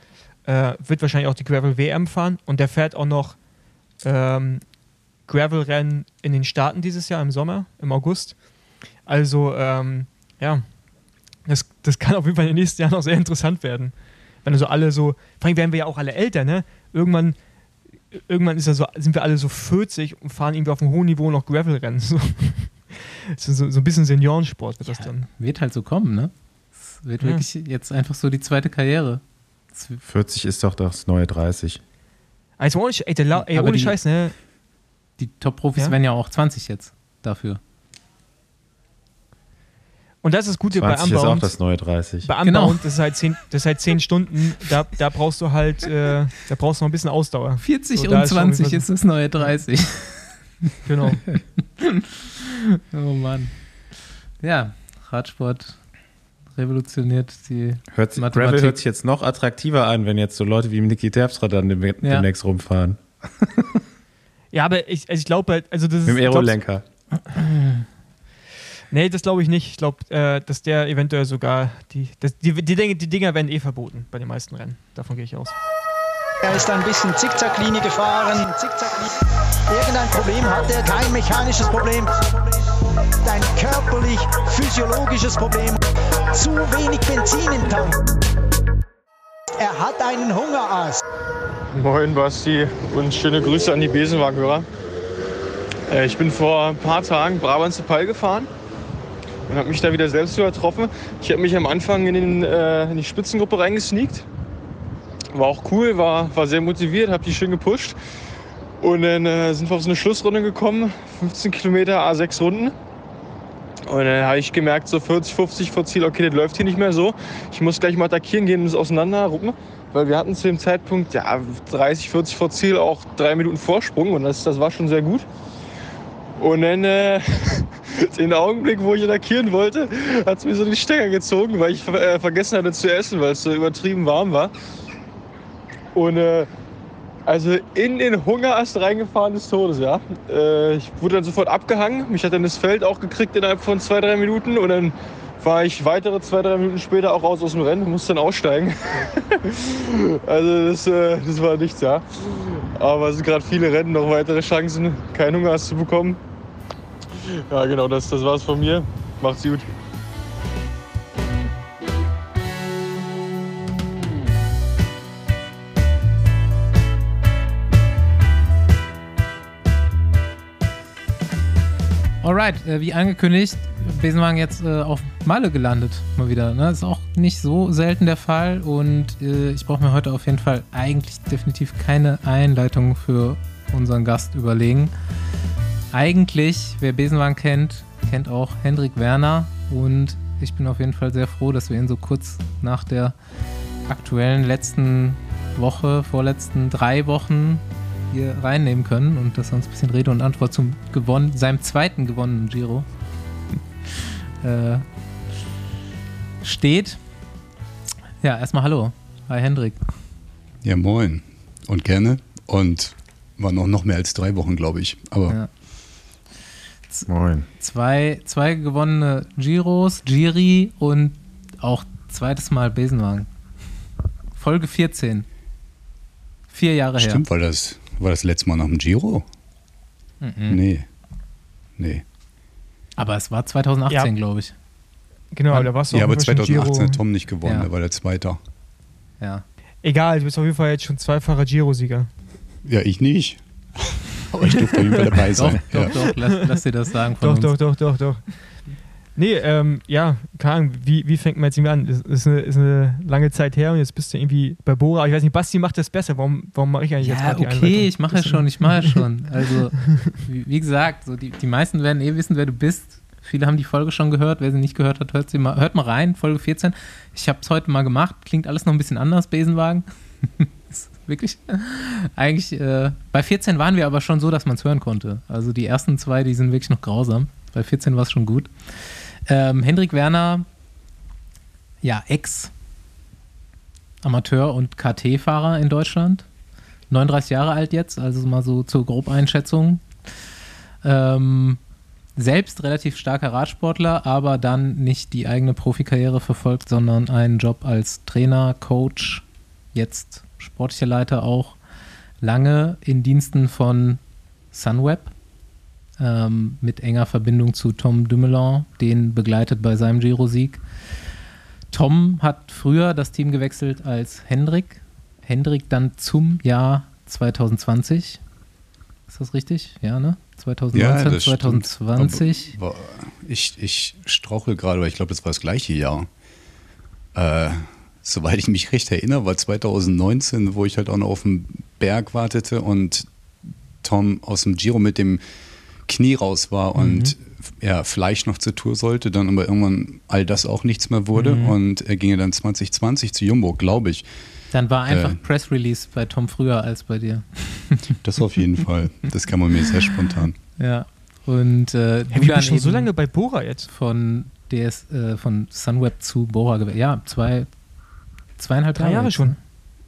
Äh, wird wahrscheinlich auch die Gravel-WM fahren und der fährt auch noch ähm, Gravel-Rennen in den Staaten dieses Jahr im Sommer, im August. Also, ähm, ja, das, das kann auf jeden Fall in den nächsten Jahren auch sehr interessant werden. Wenn also alle so, vor allem werden wir ja auch alle älter, ne? Irgendwann, irgendwann ist ja so, sind wir alle so 40 und fahren irgendwie auf einem hohen Niveau noch Gravel-Rennen. So. So, so ein bisschen Seniorensport wird das dann. Wird halt so kommen, ne? Es wird Ja. wirklich jetzt einfach so die zweite Karriere. Es wird- 40 ist doch das neue 30. Also ohne, ey, der ey, ohne die- Scheiß, ne? Die Top-Profis Ja? werden ja auch 20 jetzt dafür. Und das ist das Gute bei 20 ist auch Unbound. das neue 30. Bei Genau. Unbound, das ist halt zehn, das ist halt zehn Stunden, da, da brauchst du halt, äh, da brauchst du noch ein bisschen Ausdauer. 40 So, und ist schon 20 wieder- ist das neue 30. Genau. oh Mann. Ja, Radsport revolutioniert die. Hört, Mathematik. Gravel hört sich jetzt noch attraktiver an, wenn jetzt so Leute wie Niki Terpstra dann dem, demnächst rumfahren. Ja, aber ich, also ich glaube halt, also das ist. Mit dem Aerolenker. Nee, das glaube ich nicht. Ich glaube, äh, dass der eventuell sogar die, das, die, die, Dinge, die Dinger werden eh verboten bei den meisten Rennen. Davon gehe ich aus. Er ist ein bisschen Zickzacklinie gefahren. Irgendein Problem hat er, kein mechanisches Problem. Ein körperlich, physiologisches Problem. Zu wenig Benzin im Tank. Er hat einen Hungerass. Moin Basti und schöne Grüße an die Besenwagenhörer. Äh, Ich bin vor ein paar Tagen Brabants Pal gefahren und habe mich da wieder selbst übertroffen. Ich habe mich am Anfang in, den, äh, in die Spitzengruppe reingesneakt. War auch cool, war, war sehr motiviert, habe die schön gepusht. Und dann äh, sind wir auf so eine Schlussrunde gekommen, 15 Kilometer, A6 Runden. Und dann habe ich gemerkt, so 40, 50 vor Ziel, okay, das läuft hier nicht mehr so. Ich muss gleich mal attackieren gehen und es auseinanderruppen. Weil wir hatten zu dem Zeitpunkt ja, 30, 40 vor Ziel auch drei Minuten Vorsprung und das, das war schon sehr gut. Und dann äh, den Augenblick, wo ich attackieren wollte, hat es mir so den Stecker gezogen, weil ich äh, vergessen hatte zu essen, weil es so übertrieben warm war. Und äh, also in den Hungerast reingefahren des Todes, ja. Äh, ich wurde dann sofort abgehangen. Mich hat dann das Feld auch gekriegt innerhalb von zwei, drei Minuten. Und dann war ich weitere zwei, drei Minuten später auch raus aus dem Rennen, musste dann aussteigen. also das, äh, das war nichts, ja. Aber es sind gerade viele Rennen, noch weitere Chancen, keinen Hungerast zu bekommen. Ja, genau, das, das war's von mir. Macht's gut. Alright, äh, wie angekündigt, Besenwagen jetzt äh, auf Malle gelandet, mal wieder. Ne? Ist auch nicht so selten der Fall und äh, ich brauche mir heute auf jeden Fall eigentlich definitiv keine Einleitung für unseren Gast überlegen. Eigentlich, wer Besenwagen kennt, kennt auch Hendrik Werner und ich bin auf jeden Fall sehr froh, dass wir ihn so kurz nach der aktuellen letzten Woche, vorletzten drei Wochen hier reinnehmen können und dass er uns ein bisschen Rede und Antwort zum gewonnen, seinem zweiten gewonnenen Giro äh, steht. Ja, erstmal hallo. Hi Hendrik. Ja, moin. Und gerne. Und war noch, noch mehr als drei Wochen, glaube ich. Aber Ja. Moin. Zwei, zwei gewonnene Giros, Giri und auch zweites Mal Besenwagen. Folge 14. Vier Jahre stimmt, war das, war das letzte Mal nach dem Giro? Mhm. Nee. Nee. Aber es war 2018, Ja. glaube ich. Genau, da warst du Ja, aber immer schon 2018 Giro. hat Tom nicht gewonnen, Ja. da war der Zweiter. Ja. Egal, du bist auf jeden Fall jetzt schon zweifacher Giro-Sieger. Ja, ich nicht. Aber ich durfte auf jeden Fall dabei Doch, sein. doch, ja. doch, lass, lass dir das sagen von Doch, uns. doch, doch, doch, doch. Nee, ähm, ja, keine Ahnung, wie, wie fängt man jetzt irgendwie an? Das ist eine, ist eine lange Zeit her und jetzt bist du irgendwie bei Bora. Ich weiß nicht, Basti macht das besser. Warum, warum mache ich eigentlich jetzt Ja, gerade die okay, Einleitung? ich mache ja schon, ich mache ja schon. Also, wie, wie gesagt, so die, die meisten werden eh wissen, wer du bist. Viele haben die Folge schon gehört. Wer sie nicht gehört hat, hört, sie mal, hört mal rein, Folge 14. Ich habe es heute mal gemacht. Klingt alles noch ein bisschen anders, Besenwagen. Wirklich? Eigentlich, äh, bei 14 waren wir aber schon so, dass man es hören konnte. Also die ersten zwei, die sind wirklich noch grausam. Bei 14 war es schon gut. Ähm, Hendrik Werner, ja, Ex-Amateur- und KT-Fahrer in Deutschland. 39 Jahre alt jetzt, also mal so zur Grobeinschätzung. Ähm, selbst relativ starker Radsportler, aber dann nicht die eigene Profikarriere verfolgt, sondern einen Job als Trainer, Coach, jetzt sportlicher Leiter auch. Lange in Diensten von Sunweb ähm, mit enger Verbindung zu Tom Dumoulin, den begleitet bei seinem Giro-Sieg. Tom hat früher das Team gewechselt als Hendrik. Hendrik dann zum Jahr 2020. Ist das richtig? Ja, ne? 2019, das stimmt. 2020. Aber, aber ich, ich strauchel gerade, weil ich glaube, das war das gleiche Jahr. Äh, soweit ich mich recht erinnere, war 2019, wo ich halt auch noch auf dem Berg wartete und Tom aus dem Giro mit dem Knie raus war und ja, vielleicht noch zur Tour sollte, dann aber irgendwann all das auch nichts mehr wurde und er ging ja dann 2020 zu Jumbo, glaube ich. Dann war einfach Äh. Press Release bei Tom früher als bei dir. Das auf jeden Fall. Das kann man mir sehr spontan. Ja. Und äh, Ja, du wie bist dann du schon so lange bei Bora jetzt? von DS, äh, von Sunweb zu Bora gewählt. Ja, zwei, zweieinhalb Drei Jahre. Jahre jetzt, schon. ne?